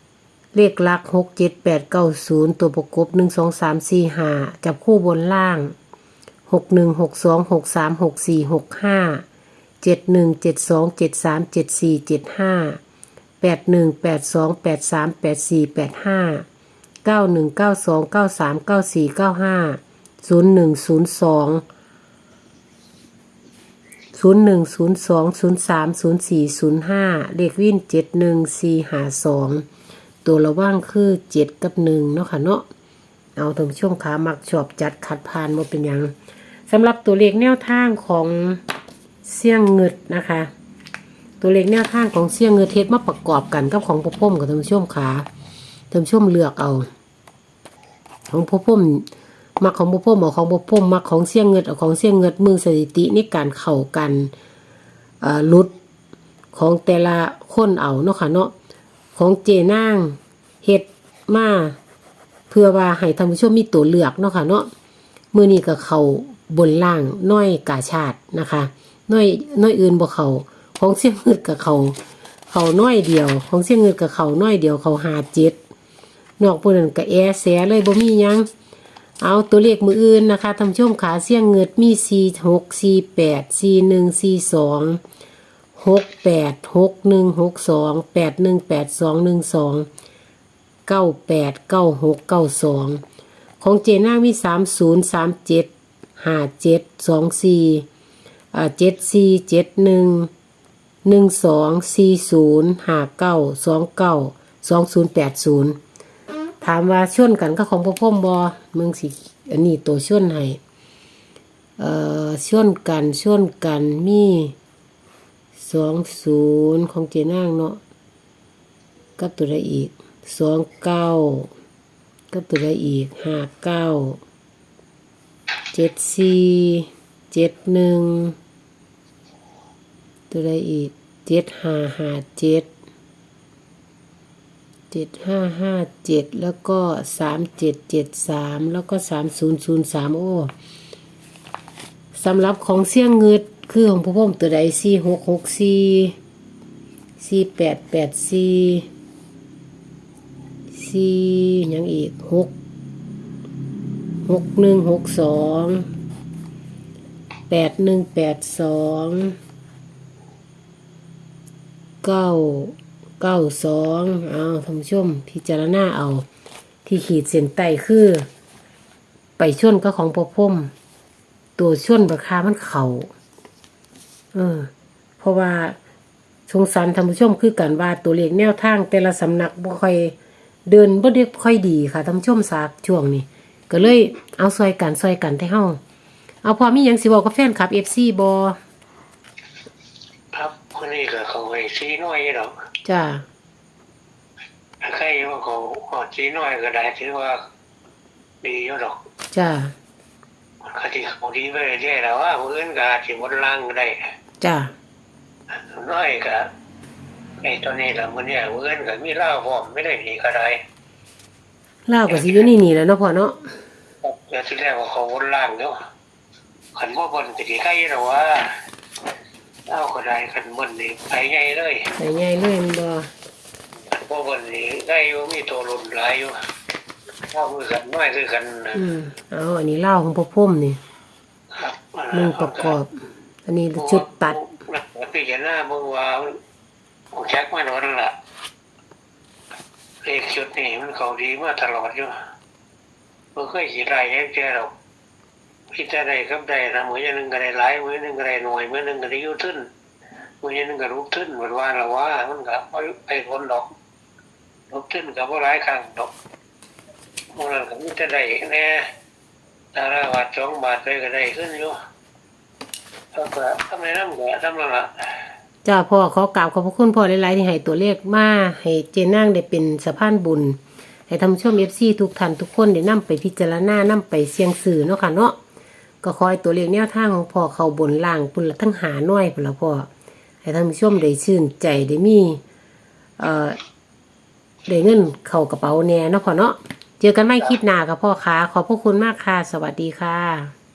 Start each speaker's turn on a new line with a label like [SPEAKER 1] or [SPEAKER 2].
[SPEAKER 1] เลขหลักหกเจ็ดแปดเก้าศูนย์ตัวประกบหนึ่งสองสามสี่ห้าจับคู่บนล่างหกหนึ่งหกสองหกสามหกสี่หกห้าเจ็ดหนึ่งเจ็ดสองเจ็ดสามเจ็ดสี่เจ็ดห้าแปดหนึ่งแปดสองแปดสามแปดสี่แปดห้าเก้าหนึ่งเก้าสองเก้าสามเก้าสี่เก้าห้า ศูนย์หนึ่งศูนย์สองศูนย์หนึ่งศูนย์สองศูนย์สามศูนย์สี่ศูนย์ห้าเลขวิ่นเจ็ดหนึ่งสี่หาสองตัวระว่างคือเจ็ดกับหนึ่งเนาะค่ะเนาะเอาท่านผู้ชมขามักชอบจัดขัดพานมาเป็นหยังสำหรับตัวเลขแนวทางของเสี่ยงเงิดนะคะ ตัวเลขแนวทางของเสี่ยงเงิดเทศมาประกอบกันกับของพพ่มกับท่านผู้ชมขาท่านผู้ชมเลือกเอา ของพพ่ม มักของพ่อพ่มเอาของพ่อพ่มมักของเสี่ยงเงิดเอาของเสี่ยงเงิดมือสถิติในการเข้ากันลุดของแต่ละคนเอาเนาะค่ะเนาะของเจนางเฮ็ดมาเพื่อว่าให้ท่านผู้ชมมีตัวเลือกเนาะค่ะเนาะมือนี้ก็เขาบนล่างน้อยกาชาตินะคะน้อยน้อยอื่นบ่เขาของเสี่ยงเงิดกับเขาเขาน้อยเดียว ของเสี่ยงเงิดกับเขาน้อยเดียวเขาหาเจ็ดนอกพวกนั้นก็แอแสเลยบ่มียัง เอาตัวเลขมืออื่นนะคะทำช่วงขาเสี่ยงเงิดมีสี่หกสี่แปดสี่หนึ่งสี่สองหกแปดหกหนึ่งหกสองแปดหนึ่งแปดสองหนึ่งสองเก้าแปดเก้าหกเก้าสองของเจน่ามีสามศูนย์สามเจ็ดห้าเจ็ดสองสี่อ่าเจ็ดสี่เจ็ดหนึ่งหนึ่งสองสี่ศูนย์ห้าเก้าสองเก้าสองศูนย์แปดศูนย์ ถามว่าชนกันก็ของพ่อพ่อมบอมึงสิอันนี้ตัวชนให้เอ่อชนกันชนกันมีสองศูนย์ของเจนางเนาะกับตัวใดอีกสองเก้ากับตัวใดอีกห้าเก้าเจ็ดสี่เจ็ดหนึ่งตัวใดอีกเจ็ดห้าห้าเจ็ด เจ็ดห้าห้าเจ็ดแล้วก็สามเจ็ดเจ็ดสามแล้วก็สามศูนย์ศูนย์สามโอ้สำหรับของเสี่ยงเงืดคือของผู้พ่มตัวใดสี่หกหกสี่สี่แปดแปดสี่สี่ยังอีกหกหกหนึ่งหกสองแปดหนึ่งแปดสองเก้า เก้าสองเอาท่านผู้ชมพิจารณาเอาที่ขีดเส้นใต้คือ ไปชนก็ของปอพมตัวชนราคามันเขาเออเพราะว่าสงสารท่านผู้ชมคือกันว่าตัวเลขแนวทางแต่ละสำนักบ่ค่อยเดินบ่ได้ค่อยดีค่ะท่านผู้ชมสากช่วงนี้ก็เลยเอาซอยกันซอยกันให้เฮาเอาพอมีหยังสิบอกกับแฟนคลับ FC บ่
[SPEAKER 2] ครับคนนี้ก็เขาไอ้ซีน้อยดอก
[SPEAKER 1] จ้า
[SPEAKER 2] ใครว่าเขาขอซีน้อยก็ได้ถือว่า ดีอยู่ดอก
[SPEAKER 1] จ้า
[SPEAKER 2] คดีเขาดีไปเรื่อยแล้วว่าเพื่อนก็อาจสิหมดล่างก็ได้
[SPEAKER 1] จ้า
[SPEAKER 2] น้อยก็ไอ้ตัวนี้ละมันเนี่ยเพื่อนก็มีเหล่าพร้อมไม่ได้หนีก็ได้
[SPEAKER 1] เล่าวก็สิอยู่นี่นี่แหล้วเนาะพ่อเนาะ
[SPEAKER 2] แต่ที่แรกว่าเขาวนล่างเนาะขันว่าบนก็ดีใกล้หรอว่า เล่าก็ได้ขันบนนี่ไปไงเลย
[SPEAKER 1] ไปใหญ่เลยแมันบ่
[SPEAKER 2] ขันว่าบนนี่ได้อยู่มีตัวหลุนหลายอยู่ถ้ามือกันน้อยคือกันนะ
[SPEAKER 1] อืมเอาอันนี้เล่าวของพ่อพุ่มนี่
[SPEAKER 2] ครับ
[SPEAKER 1] มึงประกอบ อันนี้ชุดตัด
[SPEAKER 2] พี่จะหน้ามึงว่ากูแจ็คมาโดนละเลขชุดนี่มันเขาดีมาตลอดอยู่มันเคยขีดไรแค่เจอหรอก พี่จะได้กับได้นะมือยังนึงก็ได้หลายมือนึงก็ได้หน่วยมือนึงก็ได้ยุ่ทึ้นมือยังนึงก็ลุกทึ้นเหมือนว่าละว่ามันก็ไม่ไปคนดอกลุกทึ้นกับว่าหลายครั้งดอกมันก็มีแต่ได้แน่ดาราบาทสองบาทไปก็ได้ขึ้นอยู่ก็ก็ทำในน้ำก็ทำนั่นละ
[SPEAKER 1] จ้าพ่อขอกราบขอบพระคุณพ่อหลายๆที่ให้ตัวเลขมาให้เจนางได้เป็นสะพานบุญให้ทำช่วมเอฟซีทุกท่านทุกคนได้นำไปพิจารณานำไปเสียงสื่อเนาะค่ะเนาะ ก็คอยตัวเลขแนวทางของพ่อเขาบนล่างพุ่นละทั้งหาน้อยพุ่นละพ่อให้ท่านผู้ชมได้ชื่นใจได้มีเอ่อได้เงินเข้ากระเป๋าแน่เนาะพ่อเนาะเจอกันไม่คลิปหน้ากับพ่อค้าขอบพระคุณมากค่ะ สวัสดีค่ะ